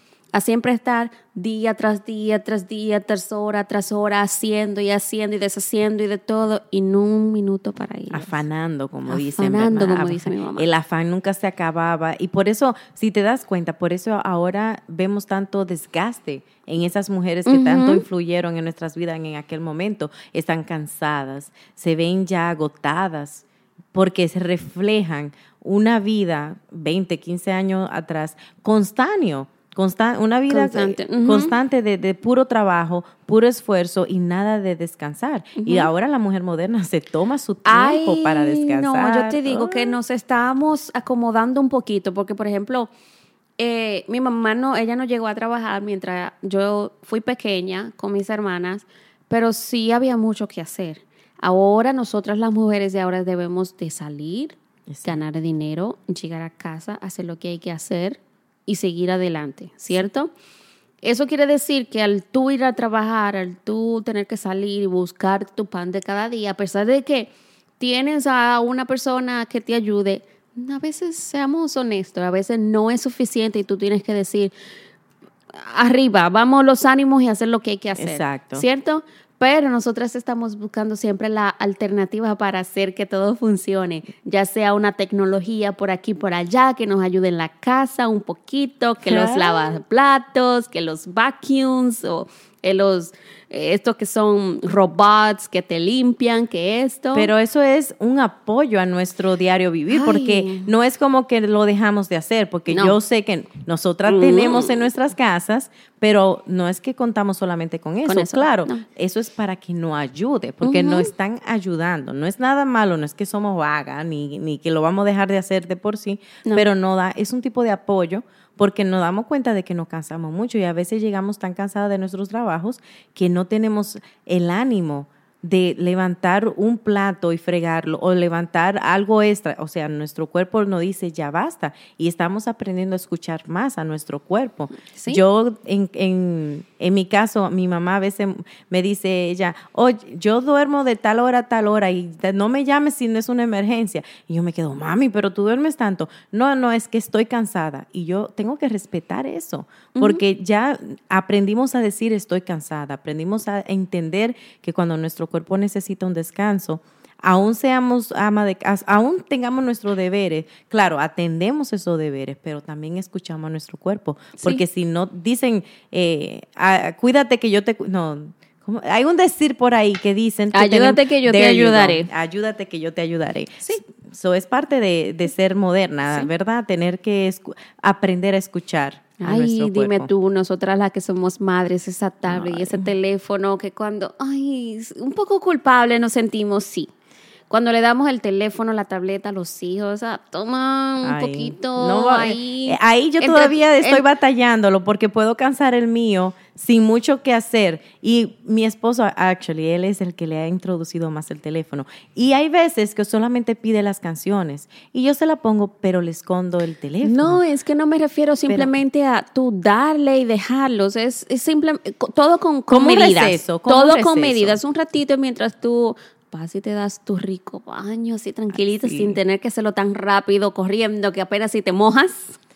a siempre estar día tras día, tras día, tras hora, tras hora, haciendo y haciendo y deshaciendo y de todo, y no un minuto para ir. Afanando, como dicen. Afanando, como dice mi mamá. El afán nunca se acababa. Y por eso, si te das cuenta, por eso ahora vemos tanto desgaste en esas mujeres que tanto influyeron en nuestras vidas en aquel momento. Están cansadas, se ven ya agotadas, porque se reflejan una vida 20, 15 años atrás, constante. Constan- una vida Constante, eh, constante de, de puro trabajo, puro esfuerzo y nada de descansar. Y ahora la mujer moderna se toma su tiempo Ay, para descansar. No, yo te digo que nos estamos acomodando un poquito, porque por ejemplo, eh, mi mamá no, ella no llegó a trabajar mientras yo fui pequeña con mis hermanas, pero sí había mucho que hacer. Ahora nosotras las mujeres de ahora debemos de salir, ganar dinero, llegar a casa, hacer lo que hay que hacer y seguir adelante, ¿cierto? Eso quiere decir que al tú ir a trabajar, al tú tener que salir y buscar tu pan de cada día, a pesar de que tienes a una persona que te ayude, a veces seamos honestos, a veces no es suficiente y tú tienes que decir, arriba, vamos los ánimos y hacer lo que hay que hacer. Exacto. ¿Cierto? Pero nosotras estamos buscando siempre la alternativa para hacer que todo funcione, ya sea una tecnología por aquí, por allá, que nos ayude en la casa un poquito, que los Claro. lavaplatos, que los vacuums o los, eh, estos que son robots que te limpian, que esto. Pero eso es un apoyo a nuestro diario vivir, Ay. porque no es como que lo dejamos de hacer, porque No. yo sé que nosotras Mm. tenemos en nuestras casas, pero no es que contamos solamente con eso. eso, claro, no. eso es para que nos ayude, porque nos están ayudando. No es nada malo, no es que somos vagas, ni, ni que lo vamos a dejar de hacer de por sí, pero no da, es un tipo de apoyo porque nos damos cuenta de que nos cansamos mucho y a veces llegamos tan cansadas de nuestros trabajos que no tenemos el ánimo de levantar un plato y fregarlo o levantar algo extra. O sea, nuestro cuerpo nos dice ya basta y estamos aprendiendo a escuchar más a nuestro cuerpo. Sí. Yo, en, en, en mi caso, mi mamá a veces me dice ella, oye, yo duermo de tal hora a tal hora y no me llames si no es una emergencia. Y yo me quedo, mami, pero tú duermes tanto. No, no, es que estoy cansada. Y yo tengo que respetar eso, porque ya aprendimos a decir estoy cansada, aprendimos a entender que cuando nuestro cuerpo necesita un descanso, aún seamos ama de casa, aún tengamos nuestros deberes, claro, atendemos esos deberes, pero también escuchamos a nuestro cuerpo, porque si no dicen, eh, ah, cuídate que yo te, cu-", no, hay un decir por ahí que dicen, Ayúdate tenemos- que yo te ayudaré. ayúdate que yo te ayudaré. Sí. Eso es parte de, de ser moderna, ¿verdad? Tener que aprender a escuchar. Ay, dime cuerpo. tú, nosotras las que somos madres, esa tablet y ese teléfono que cuando, ay, un poco culpable nos sentimos, sí. Cuando le damos el teléfono, la tableta a los hijos, ah, toma un Ay, poquito no ahí. eh, ahí yo Entre- todavía estoy en- batallándolo porque puedo cansar el mío sin mucho que hacer. Y mi esposo, actually, él es el que le ha introducido más el teléfono. Y hay veces que solamente pide las canciones y yo se la pongo, pero le escondo el teléfono. No, es que no me refiero simplemente a tú darle y dejarlos, es, es simple, todo con, con medidas. receso, todo con medidas, un ratito mientras tú vas y te das tu rico baño así tranquilito, Así. sin tener que hacerlo tan rápido, corriendo, que apenas si te mojas.